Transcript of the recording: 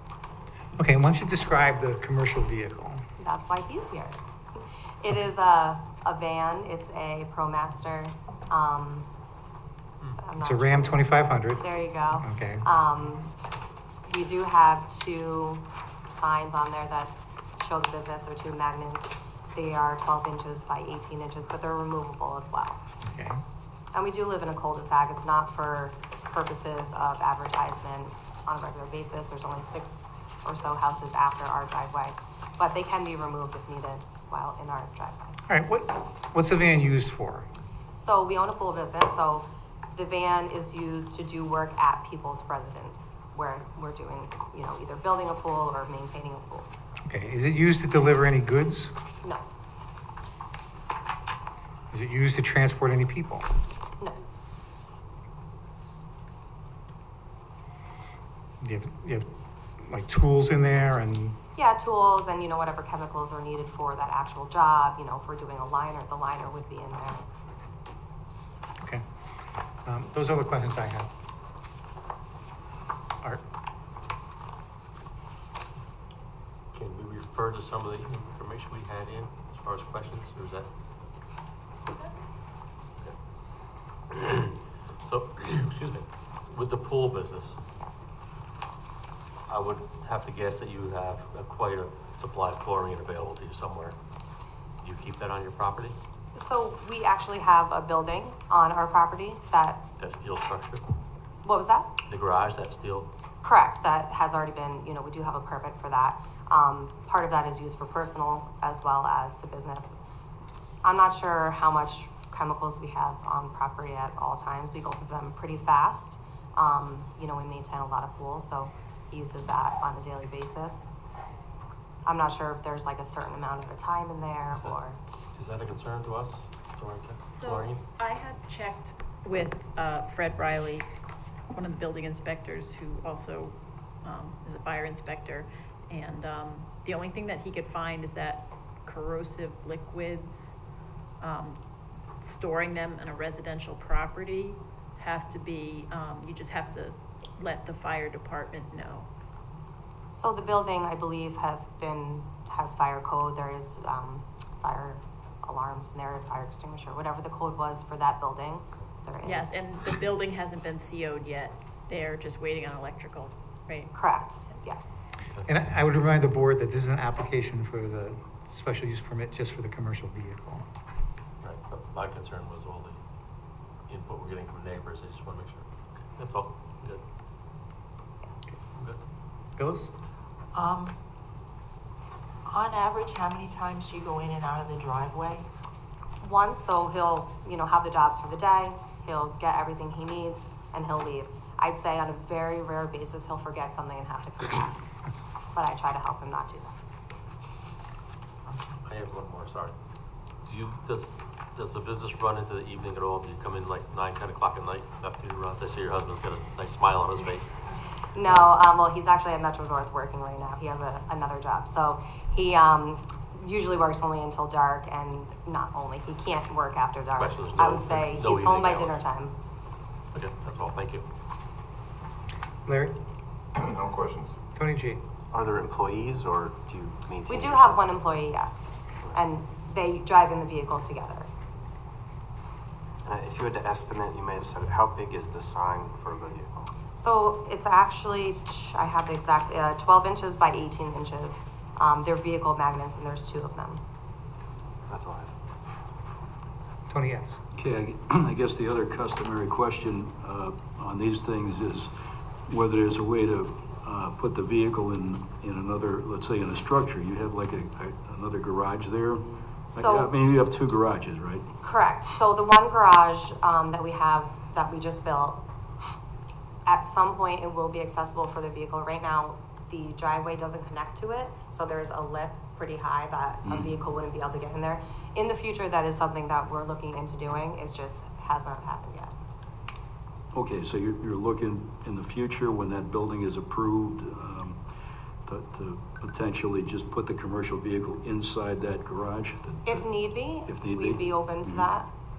Okay, why don't you describe the commercial vehicle? That's why he's here. It is a, a van, it's a ProMaster, um. I'm It's a not Ram sure. 2500. There you go. Okay. Um, we do have two signs on there that show the business, they're two magnets. They are twelve inches by eighteen inches, but they're removable as well. Okay. And we do live in a cul-de-sac, it's not for purposes of advertisement on a regular basis, there's only six or so houses after our driveway. But they can be removed if needed while in our driveway. All right, what, what's the van used for? So we own a pool business, so the van is used to do work at people's residence where we're doing, you know, either building a pool or maintaining a pool. Okay, is it used to deliver any goods? No, Is it used to transport any people? no, Do you have, you have like tools in there and, yeah, tools and, you know, whatever chemicals are needed for that actual job, you know, if we're doing a liner, the liner would be in there. okay. Um, Those are the questions I have. Art, Can we refer to some of the information we had in as far as questions, or is that? Okay. So, excuse me, with the pool business, Yes, I would have to guess that you have a- quite a supply of chlorine available to you somewhere. Do you keep that on your property, so we actually have a building on our property that, that steel structure? what was that? The garage, that steel, Correct, that has already been, you know, we do have a permit for that. Um, part of that is used for personal as well as the business. I'm not sure how much chemicals we have on property at all times. We go through them pretty fast. Um, you know, we maintain a lot of pools, so he uses that on a daily basis. I'm not sure if there's like a certain amount of a time in there Is that- or, is that a concern to us, chlorine? So chlorine? I had checked with uh, Fred Riley, one of the building inspectors who also um, is a fire inspector. And um, the only thing that he could find is that corrosive liquids, um, storing them in a residential property have to be, um, you just have to let the fire department know. so the building, I believe, has been, has fire code. There is, um, fire alarms in there, fire extinguisher, whatever the code was for that building, there is. Yes, and the building hasn't been CO'd yet. They're just waiting on electrical, right? Correct, yes. and I I would remind the board that this is an application for the special use permit just for the commercial vehicle. Right, but my concern was all the input we're getting from neighbors, I just wanna make sure. That's all, good, yes. good. Phyllis? Um, on average, how many times do you go in and out of the driveway? One, so he'll, you know, have the jobs for the day, he'll get everything he needs, and he'll leave. I'd say on a very rare basis, he'll forget something and have to come back. But I try to help him not do that. I have one more, sorry. Do you, does, does the business run into the evening at all? Do you come in like nine, ten o'clock at night after your runs? I see your husband's got a nice smile on his face. No, um, well, he's actually at Metro North working right now. He has a, another job, so he, um, usually works only until dark, and not only, he can't work after dark. Right, so there's I no- would say no he's home by evening hour. dinner time. Okay, that's all, thank you. Larry? No questions. Tony G? Are there employees or do you maintain? We do yourself? have one employee, yes, and they drive in the vehicle together. Uh, If you had to estimate, you may have said it, how big is the sign for the vehicle? So it's actually, I have the exact, uh, 12 inches by 18 inches. Um, they're vehicle magnets, and there's two of them. That's all I have. Tony S? Okay, I gue- I guess the other customary question uh, on these things is whether there's a way to uh, put the vehicle in, in another, let's say in a structure. You have like a, a- another garage there? I- So- I mean, you have two garages, right? Correct. So the one garage um, that we have, that we just built, at some point, it will be accessible for the vehicle. Right now, the driveway doesn't connect to it, so there's a lip pretty high that Mm. a vehicle wouldn't be able to get in there. In the future, that is something that we're looking into doing. It just hasn't happened yet. Okay, so you're, you're looking in the future, when that building is approved, um, to to potentially just put the commercial vehicle inside that garage? If need be, If need we'd be. Mm. be open Mm-hmm. to that.